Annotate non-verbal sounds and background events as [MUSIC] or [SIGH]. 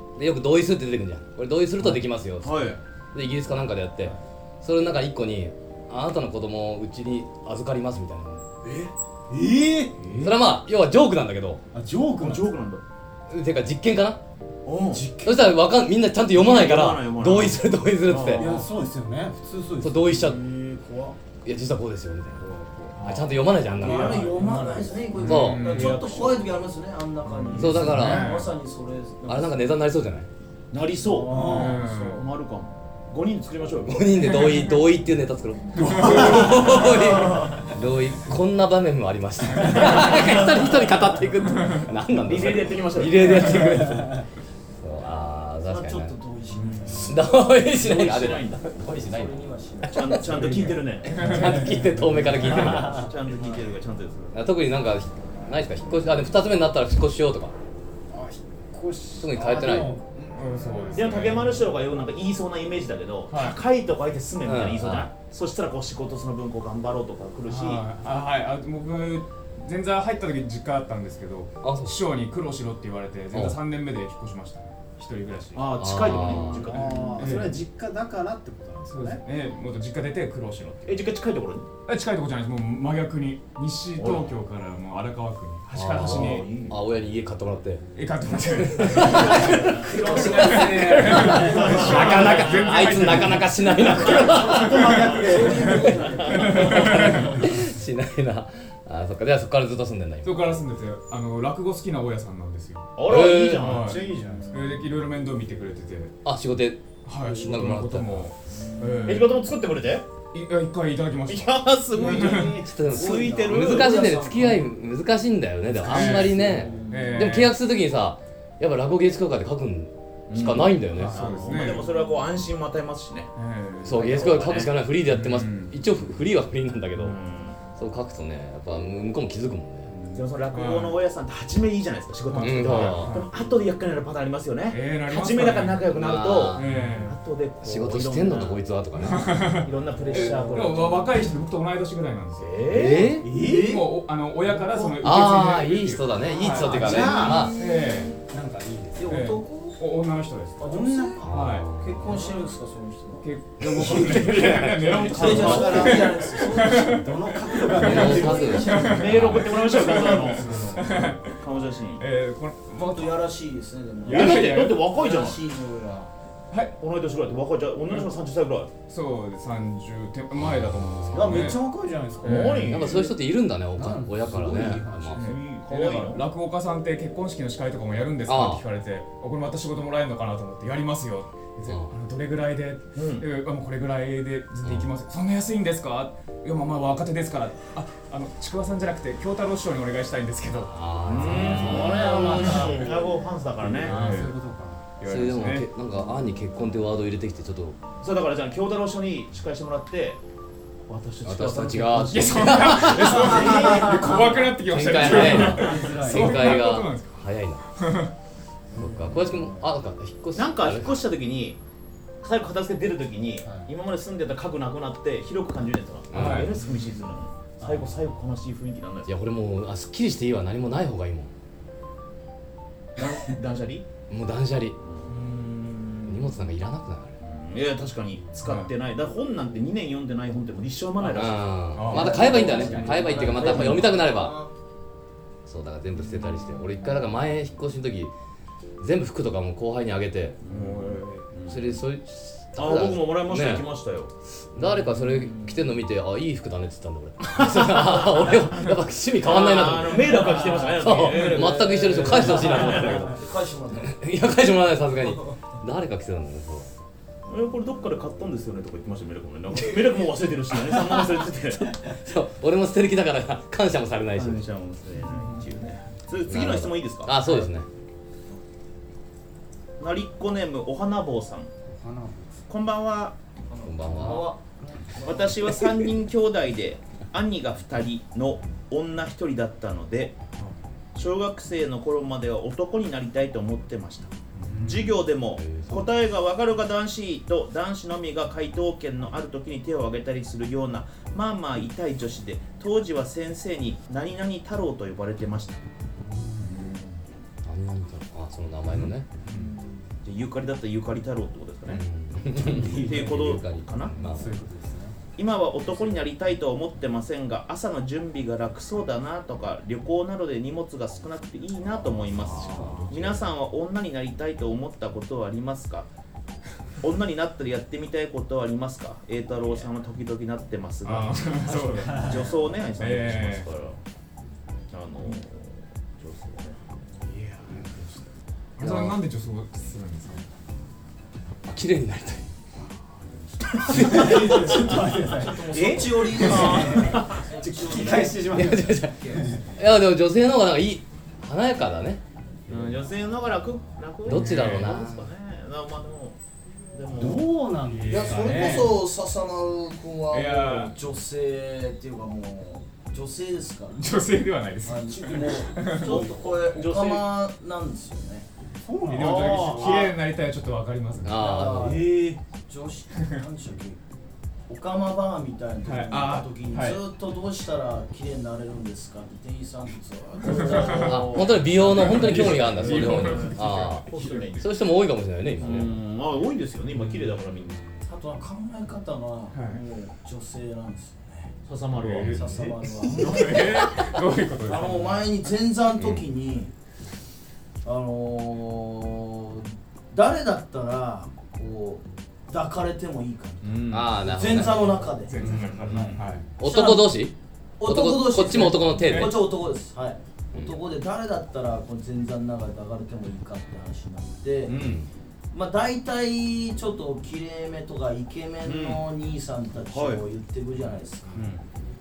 でよく同意するって出てくるじゃんこれ同意するとできますよ、はいでイギリスかなんかでやってそれの中1個に「あなたの子供をうちに預かります」みたいなええそれはまあ要はジョークなんだけどあジョークなんジョークなんだてか実験かなうんそしたらわかんみんなちゃんと読まないから読まない読まない同意する同意するっつっていやそうですよね普通そうですそうよ同意しちゃうえ怖っいや実はこうですよみたいなあちゃんと読まないじゃんあんなあのれ読まないですねこういうそうのちょっと怖い時ありますねあんな感じそうだからまさにそれあれなんか値段になりそうじゃないなりそあうそうなるかも5人作りましょうよ5人で同 [LAUGHS] 意同意っていうネタ作ろう同意同意こんな場面もありました [LAUGHS] 一人一人語っていくって何なんだリレーでやっていきましょうリレーでやっていくやつそうあー確かちょにっとね同意しない同意しないんだあ同意れしないんだ同意しそなれいんだにはしないちゃんちゃんと聞いてるねちゃんと聞いて遠目から聞いてるからちゃんと聞いてるからちゃんとです特になんかないですか引っ越しあでも2つ目になったら引っ越しようとかあ引っ越し特に変えてないあでもうんそうですでも竹丸市師匠がよくなんか言いそうなイメージだけど、はい高いとこ相手住めみたいな言いそうじゃない、うんそしたらこう仕事その分こう頑張ろうとか来るし、あはいあ僕前座入った時実家あったんですけどあそう師匠に苦労しろって言われて前お座3年目で引っ越しましたね一人暮らしああ近いとこね実家あねーそれは実家だからってことなんですそようですねねえもっと実家出て苦労しろってえ実家近いところにえ近いとこじゃないですもう真逆に西東京からもう荒川区に端から端あにーあ親に家買ってもらってえ買ってもらって苦労しないですね [LAUGHS] なかなかあいつなかなかしないなしないなあーそっかではそっからずっと住んでんだそ今こから住んでてあの落語好きな大家さんなんですよあら、えーいいじゃんはめっちゃいいじゃないですそかれでいろいろ面倒見てくれててあ仕事ではい仕事のこともええ実家とも作ってくれてえいや一回いただきまいしやたー [LAUGHS] すごいねちょっとついてる難しいんだよね付き合い難しいんだよねでもあんまりねででも契約するときにさやっぱ落語芸術協会で書くんしかないんだよね、そうですねでもそれはこう安心も与えますしねそう芸術協会書くしかないフリーでやってます、一応フリーはフリーなんだけど、うんそう書くとねやっぱ向こうも気づくもんねでもその落語の大家さんって初めいいじゃないですか仕事の時うでんそも後で厄介になるパターンありますよね、えーなります初ねめだから仲良くなるとまあえ後でこう仕事してんのいかろこいつはとかねいろんなプレッえシャーでも若い人で僕と同い年ぐらいなんですよええー、もうおあの親からその受け継いであ [LAUGHS] あってういい人だねいい人っていうかねじゃまあええなんかいいですえよ男お女の人ですあ女性かは結婚してるんですかその人は結構僕メロンそれ [LAUGHS] じゃそれじゃないですよどの角度がメールを書メール送ってもらいましょうか、その彼女写真。えーこものっとやらしいですねでもやえらだしっいて、だって若いじゃんやら。しいのが同い年ぐらいって若いじゃん。女の人は30歳ぐらい。そう30手前だと思うんですけあど、めっちゃ若いじゃないですかえー何やっぱそういう人っているんだねおかなんか親からねすごいいい話まあね可愛いえだかのら落語家さんって結婚式の司会とかもやるんですああかって聞かれてあこれまた仕事もらえるのかなと思ってやりますよってあああのどれぐらいで、うんえあもうこれぐらいで全然いきます、そんな安いんですかいやまあまあ若手ですからああのちくわさんじゃなくて京太郎師匠にお願いしたいんですけどあラゴファンスだからね。あーそういうことかあ言わそれれでまもすねけなんか「あ」に結婚ってワードを入れてきてちょっとそうだからじゃあ、京太郎署に司会してもらって、私たち私たちあがいやそんなえそんなえ怖くなってきま展した開早いなそう展開そういうことなんがですか早いなそっか小林君もあなんか引っ越しなんか引っし越した時に、最後片付け出る時には、い今まで住んでた家具なくなって、広く感じるんですよ。はいえらい寂しいですよね。最後、最後悲しい雰囲気なんないいですや俺もうあすっきりしていいわ何もない方がいいもか。断捨離いんもう断捨離荷物なんかいらなくなるや、確かに使ってない。だから本なんて2年読んでない本ってもう一生読まないらしい。うんあまた買えばいいんだよ確かねに買えばいいっていうかまたやっぱ読みたくなればそうだから全部捨てたりして俺一回だから前引っ越しの時全部服とかも後輩にあげてそれでそういうあ僕ももらいました、ね行きましたよ誰かそれ着てんの見てあいい服だねって言ったんだ俺そう [LAUGHS] あ俺はやっぱ趣味変わんないなとあ思っあての迷惑が来てましたねそう迷惑全く一緒でしょ返してほしいなと思ったん [LAUGHS] だけど返してもらったいや返してもらわないさすがに誰か来てたんだねそうえこれどっかで買ったんですよねとか言ってましたメラクもねなんかメラクも忘れてるしね3万忘れてて [LAUGHS] そう俺も捨てる気だから感謝もされないしじゃあもう忘れないっていうねつ次の質問いいですかあそうですねなりっこネームお花坊さん花をこんばんはこんばんはあ私は3人兄弟で兄が2人の女1人だったので小学生の頃までは男になりたいと思ってました授業でも答えがわかるか男子と男子のみが回答権のある時に手を挙げたりするようなまあまあ痛い女子で当時は先生に何々太郎と呼ばれてました何なんだろうあその名前のねでゆかりだったらゆかり太郎ってことですかね、うんっていうことかなまあそういうことですね今は男になりたいとは思ってませんが朝の準備が楽そうだなとか旅行などで荷物が少なくていいなと思います皆さんは女になりたいと思ったことはありますか女になったらやってみたいことはありますか栄太郎さんは時々なってますあがあそうね女装ね愛さんよくしまえすから、あの女装ねえそれなんで女装するんですかあ綺麗になりたい [LAUGHS] そっち寄りですねちょっと聞き返してしまったいやでも女性の方がなんかいい華やかだねうん、女性の方が楽楽どっちだろうなですかねまあまあでもでもどうなんいでやすそかれねこそ笹丸君はいやもう女性っていうかもう女性ですから女性ではないですあちょっともうちょっとこ女れ性おかまなんですよねそうでなもの綺麗になりたいはちょっとわかりますねあああええ女子なんでしたっけおかまバーみたいなとこに行った時に、はいあーはいずっとどうしたら綺麗になれるんですかって店員さんとずあっ本当に美容の本当に興味があるんだそういう方に美容あそうですねあそういう人も多いかもしれないね今うねん、あ多いですよね今綺麗だからみんなとあとは考え方がもう女性なんですよね笹丸はえー笹丸え [LAUGHS] はーどういうことですあかの前に前座の時に、あのー、誰だったらこう抱かれてもいいかうんああなるなほどね前座の中で全然わかん [LAUGHS] ないはい男同士男同士こっちも男の手でこっちも男ですはいうん男で誰だったらこの前座の中で抱かれてもいいかって話になって、うんまあ大体ちょっときれいめとかイケメンの兄さんたちを言ってくじゃないですか、